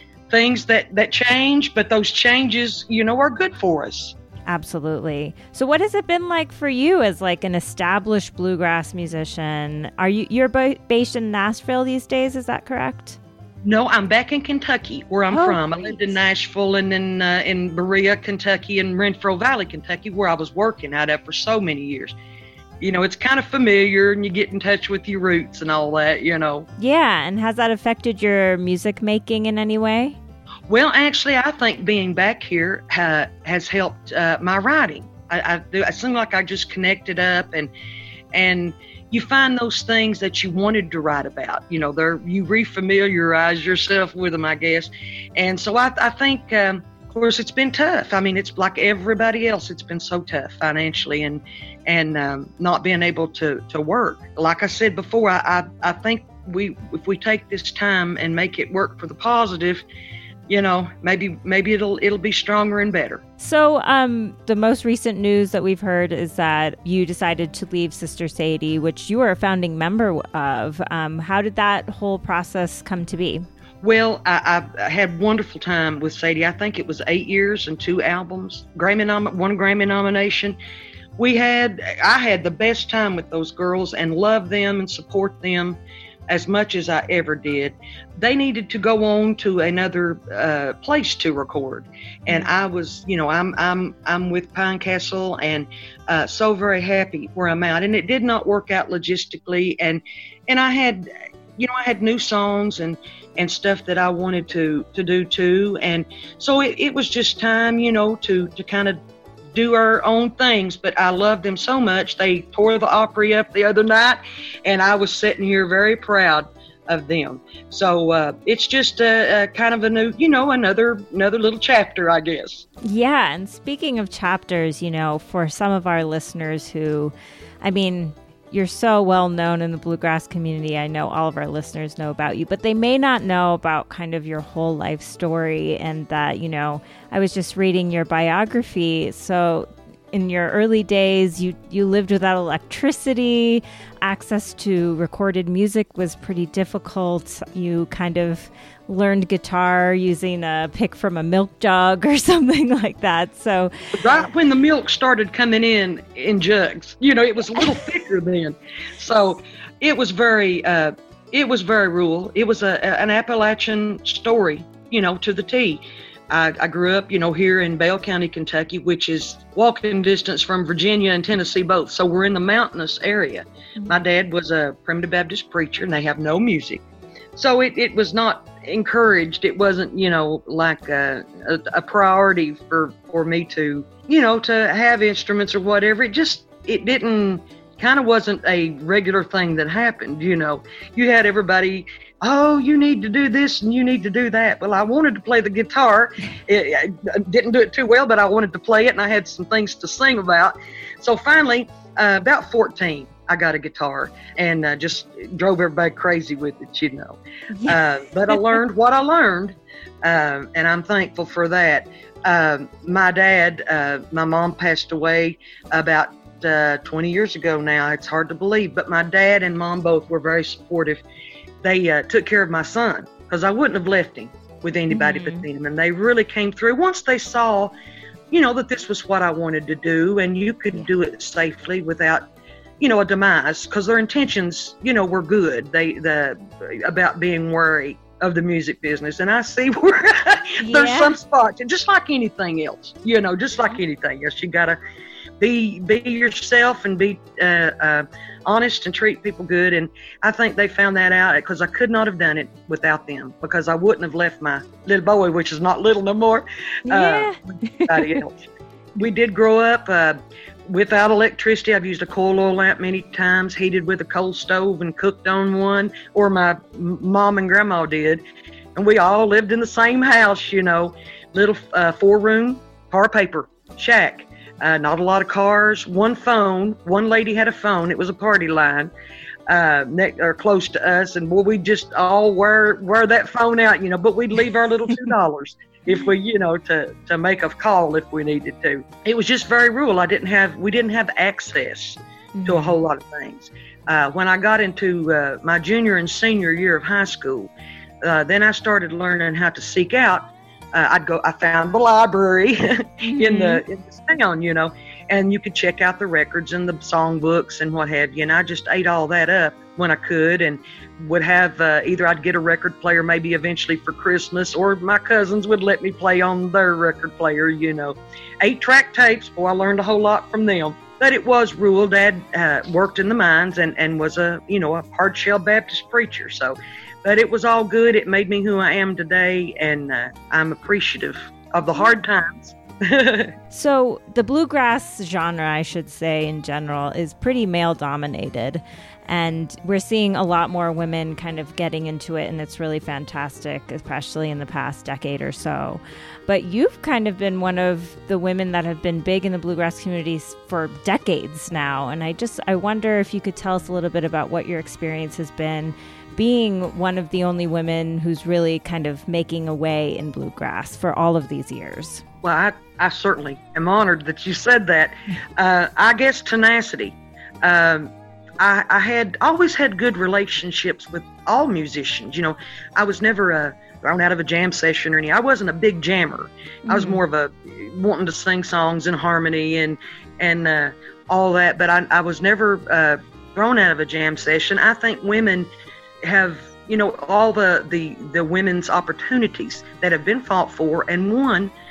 things that that change, but those changes, you know, are good for us. Absolutely. So what has it been like for you as like an established bluegrass musician? Are you you're based in Nashville these days, is that correct? No, I'm back in Kentucky, where I'm oh, from. I lived in Nashville and then uh, in Berea, Kentucky, and Renfro Valley, Kentucky, where I was working out of for so many years. You know, it's kind of familiar, and you get in touch with your roots and all that. You know. Yeah, and has that affected your music making in any way? Well, actually, I think being back here uh, has helped uh, my writing. I, I, I seem like I just connected up and and you find those things that you wanted to write about. You know, there you refamiliarize yourself with them, I guess. And so I, I think, um, of course, it's been tough. I mean, it's like everybody else. It's been so tough financially and and um, not being able to to work. Like I said before, I, I I think we if we take this time and make it work for the positive you know, maybe maybe it'll it'll be stronger and better. So, um, the most recent news that we've heard is that you decided to leave Sister Sadie, which you were a founding member of. Um, how did that whole process come to be? Well, I, I, had wonderful time with Sadie. I think it was eight years and two albums, Grammy nom- one Grammy nomination. We had I had the best time with those girls and love them and support them as much as I ever did. They needed to go on to another uh, place to record, and I was, you know, I'm I'm I'm with Pinecastle, and uh, so very happy where I'm at. And it did not work out logistically, and and I had, you know, I had new songs and and stuff that I wanted to to do too, and so it, it was just time, you know, to to kind of do our own things, but I love them so much. They tore the Opry up the other night, and I was sitting here very proud of them. So uh, it's just a, a, kind of a new, you know, another another little chapter, I guess. Yeah, and speaking of chapters, you know, for some of our listeners who, I mean, you're so well known in the bluegrass community. I know all of our listeners know about you, but they may not know about kind of your whole life story. And that, you know, I was just reading your biography. So, in your early days, you, you lived without electricity. Access to recorded music was pretty difficult. You kind of learned guitar using a pick from a milk jug or something like that. So right when the milk started coming in in jugs, you know, it was a little thicker then. So it was very uh, it was very rural. It was a, a, an Appalachian story, you know, to the T. I, I grew up, you know, here in Bell County, Kentucky, which is walking distance from Virginia and Tennessee both. So we're in the mountainous area. Mm-hmm. My dad was a primitive Baptist preacher, and they have no music. So it, it was not encouraged. It wasn't, you know, like a, a, a priority for, for me to, you know, to have instruments or whatever. It just, it didn't, kind of wasn't a regular thing that happened, you know. You had everybody, oh, you need to do this and you need to do that. Well, I wanted to play the guitar. It, I didn't do it too well, but I wanted to play it and I had some things to sing about. So finally, uh, about 14, I got a guitar and uh, just drove everybody crazy with it, you know. Uh, but I learned what I learned, uh, and I'm thankful for that. Um, my dad, uh, my mom passed away about uh, 20 years ago now. It's hard to believe, but my dad and mom both were very supportive. They uh, took care of my son because I wouldn't have left him with anybody mm-hmm. but them, and they really came through once they saw you know that this was what I wanted to do and you could do it safely without you know, a demise because their intentions, you know, were good. They the about being worried of the music business, and I see where there's some spots, and just like anything else, you know, just like anything else, you gotta be be yourself and be uh, uh, honest and treat people good. And I think they found that out because I could not have done it without them because I wouldn't have left my little boy, which is not little no more, uh, yeah. we did grow up. Uh, without electricity, I've used a coal oil lamp many times, heated with a coal stove and cooked on one, or my mom and grandma did. And we all lived in the same house, you know, little uh, four room, tar paper shack. Uh, not a lot of cars, one phone. One lady had a phone. It was a party line uh, next, or close to us, and boy, we just all wear wear that phone out, you know. But we'd leave our little two dollars if we, you know, to to make a call if we needed to. It was just very rural. I didn't have we didn't have access mm-hmm. to a mm-hmm. whole lot of things. Uh, when I got into uh, my junior and senior year of high school, uh, then I started learning how to seek out. Uh, I'd go. I found the library mm-hmm. in the in the town, you know, and you could check out the records and the songbooks and what have you. And I just ate all that up when I could, and would have uh, either I'd get a record player maybe eventually for Christmas, or my cousins would let me play on their record player. You know, eight track tapes. Boy, I learned a whole lot from them. But it was rural. Dad uh, worked in the mines and and was a you know a hard shell Baptist preacher. So, but it was all good. It made me who I am today, and uh, I'm appreciative of the hard times so the bluegrass genre, I should say in general, is pretty male dominated. And we're seeing a lot more women kind of getting into it, and it's really fantastic, especially in the past decade or so. But you've kind of been one of the women that have been big in the bluegrass communities for decades now. And I just, I wonder if you could tell us a little bit about what your experience has been being one of the only women who's really kind of making a way in bluegrass for all of these years. Well, I, I certainly am honored that you said that. Uh, I guess tenacity. Um, I, I had always had good relationships with all musicians. You know, I was never uh, thrown out of a jam session or any. I wasn't a big jammer. Mm-hmm. I was mm-hmm. more of a wanting to sing songs in harmony and and uh, all that. But I, I was never uh, thrown out of a jam session. I think women have you know all the the the women's opportunities that have been fought for and won